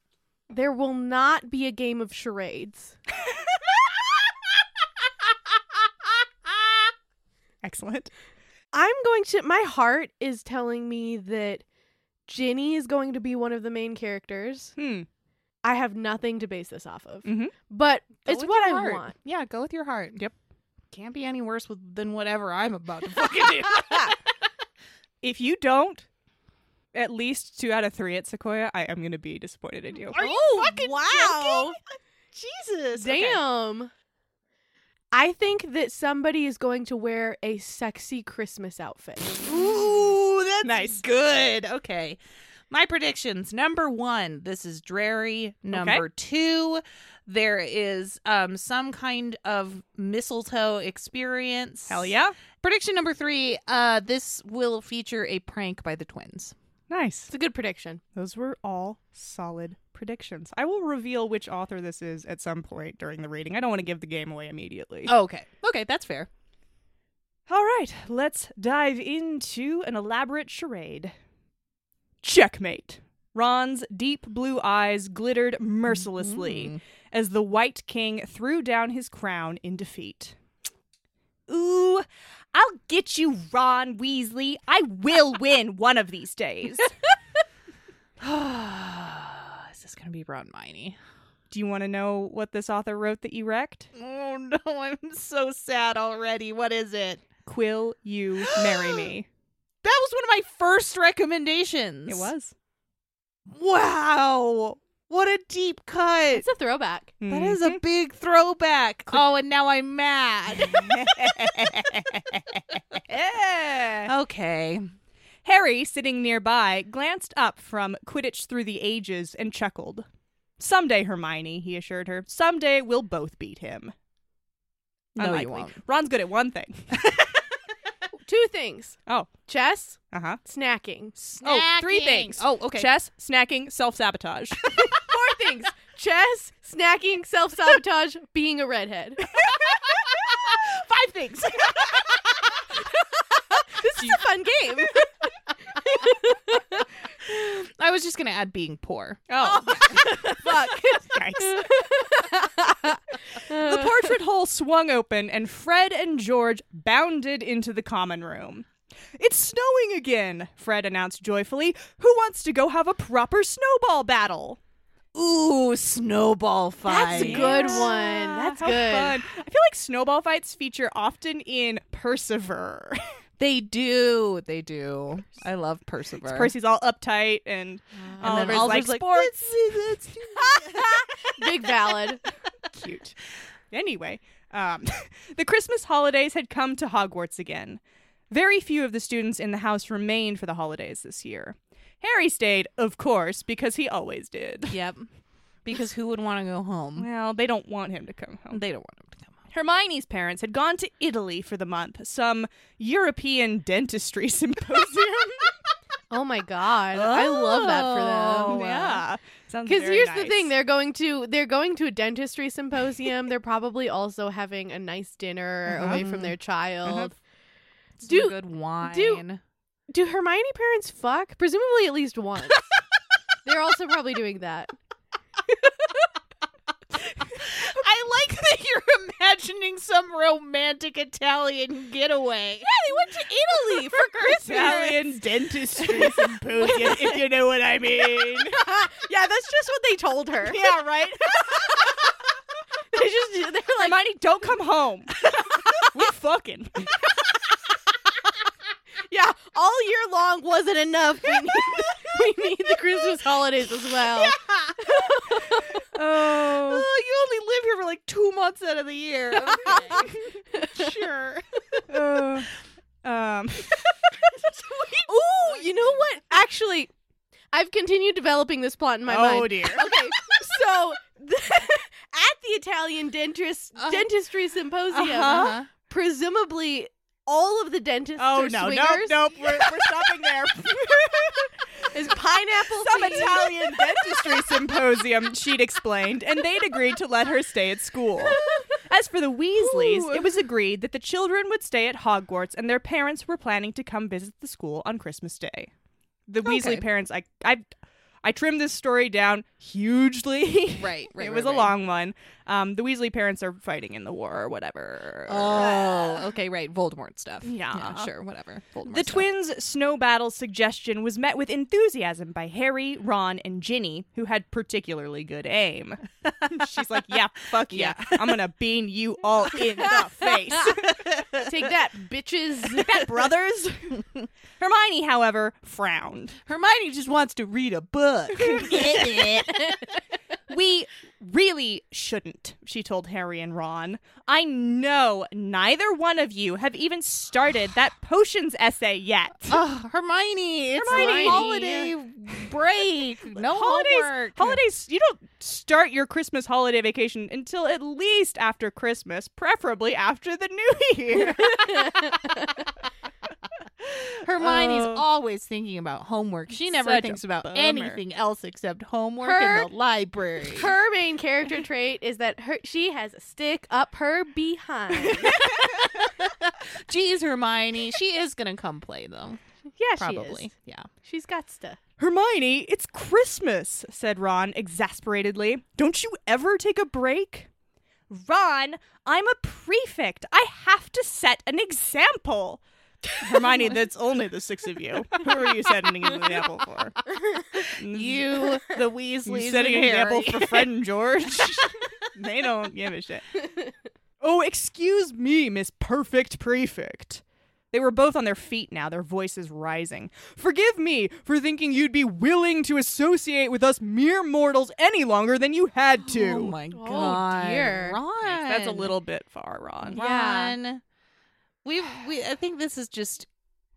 There will not be a game of charades. Excellent. I'm going to. My heart is telling me that Ginny is going to be one of the main characters. Hmm. I have nothing to base this off of, Mhm. but Mm-hmm. Go it's with what I your heart. want. Yeah, go with your heart. Yep. Can't be any worse with, than whatever I'm about to fucking do. If you don't, at least two out of three at Sequoia, I am going to be disappointed in you. oh wow. Jesus! Damn. I think that somebody is going to wear a sexy Christmas outfit. Ooh, that's Nice. Good. Okay. My predictions. Number one, this is dreary. Number two, there is um some kind of mistletoe experience. Hell yeah. Prediction number three, uh, this will feature a prank by the twins. Nice. It's a good prediction. Those were all solid predictions. I will reveal which author this is at some point during the reading. I don't want to give the game away immediately. Okay. Okay, that's fair. All right, let's dive into an elaborate charade. Checkmate. Ron's deep blue eyes glittered mercilessly as the White King threw down his crown in defeat. Ooh, I'll get you, Ron Weasley. I will win one of these days. is this gonna be Ron Miney? Do you want to know what this author wrote that you wrecked? Oh no, I'm so sad already. What is it? Quill You Marry Me. That was one of my first recommendations. It was. Wow. What a deep cut. It's a throwback. Mm-hmm. That is a big throwback. Oh, and now I'm mad. okay. Harry, sitting nearby, glanced up from Quidditch Through the Ages and chuckled. Someday, Hermione, he assured her. Someday we'll both beat him. Unlikely. Ron's good at one thing. Two things: Oh, chess, uh huh. snacking. Oh, three things. Oh, okay. Chess, snacking, self sabotage. Four things: chess, snacking, self sabotage, being a redhead. Five things. This is a fun game. I was just gonna add being poor. Oh, Fuck. the portrait hole swung open, and Fred and George bounded into the common room. It's snowing again, Fred announced joyfully. Who wants to go have a proper snowball battle? Ooh, snowball fight. That's a good one. That's How good. fun. I feel like snowball fights feature often in Persever. They do. They do. I love Percival. Percy's all uptight and And then Oliver's Oliver's like like, sports. Big valid. cute. Anyway, um, the Christmas holidays had come to Hogwarts again. Very few of the students in the house remained for the holidays this year. Harry stayed, of course, because he always did. Yep. Because who would want to go home? Well, they don't want him to come home. They don't want him to come home. Hermione's parents had gone to Italy for the month, some European dentistry symposium. Oh my god. I love that for them. yeah. Oh, Sounds Because very here's the nice. thing, they're going to they're going to a dentistry symposium. they're probably also having a nice dinner away from their child. Do- Some good wine. Do Hermione parents fuck? Presumably at least once. they're also probably doing that. I like that you're imagining some romantic Italian getaway. They went to Italy for Italian dentistry symposium, if you know what I mean. yeah, that's just what they told her. yeah, right? They just they're like Hermione, don't come home. We're fucking. Yeah, all year long wasn't enough. We need, we need the Christmas holidays as well. Oh. Oh, you only live here for like two months out of the year. Okay. sure. Oh. um. Ooh, you know what? Actually, I've continued developing this plot in my oh mind. dear. Okay, so the, at the Italian dentist Uh-huh. Uh, dentistry symposium, Uh-huh. presumably all of the dentists Oh are no! Nope! swingers. Nope! We're, we're stopping there. Is pineapple Some themed. Italian dentistry symposium, she'd explained, and they'd agreed to let her stay at school. As for the Weasleys, Ooh. it was agreed that the children would stay at Hogwarts, and their parents were planning to come visit the school on Christmas Day. The Weasley Okay. parents, I, I, I trimmed this story down hugely. Right, right. it was right, right. a long one. Um, the Weasley parents are fighting in the war or whatever. Oh, okay, right. Voldemort stuff. Yeah. sure, whatever. Voldemort the stuff. twins' snow battle suggestion was met with enthusiasm by Harry, Ron, and Ginny, who had particularly good aim. She's like, "Yeah, fuck yeah, I'm gonna bean you all in the face." Take that, bitches. brothers. Hermione, however, frowned. Hermione just wants to read a book. We really shouldn't, she told Harry and Ron. I know neither one of you have even started that potions essay yet. oh, Hermione, it's Hermione. like holiday break. No holidays, homework. holidays, you don't start your Christmas holiday vacation until at least after Christmas, preferably after the new year. Hermione's Oh. always thinking about homework. She never Such a thinks about bummer. anything else except homework Her- in the library. Her main character trait is that her she has a stick up her behind. Geez, Hermione, she is gonna come play though. Yeah, Probably, she is. yeah. She's got stuff. Hermione, it's Christmas, said Ron exasperatedly. Don't you ever take a break? Ron, I'm a prefect. I have to set an example. Hermione, that's only the six of you. Who are you setting an example for? You, the Weasleys, You setting an and example Harry. for Fred and George? they don't give a shit. Oh, excuse me, Miss Perfect Prefect. They were both on their feet now, their voices rising. Forgive me for thinking you'd be willing to associate with us mere mortals any longer than you had to. Oh my Oh, god, dear. Ron, That's a little bit far, Ron. Yeah. Ron. We've, we, I think this is just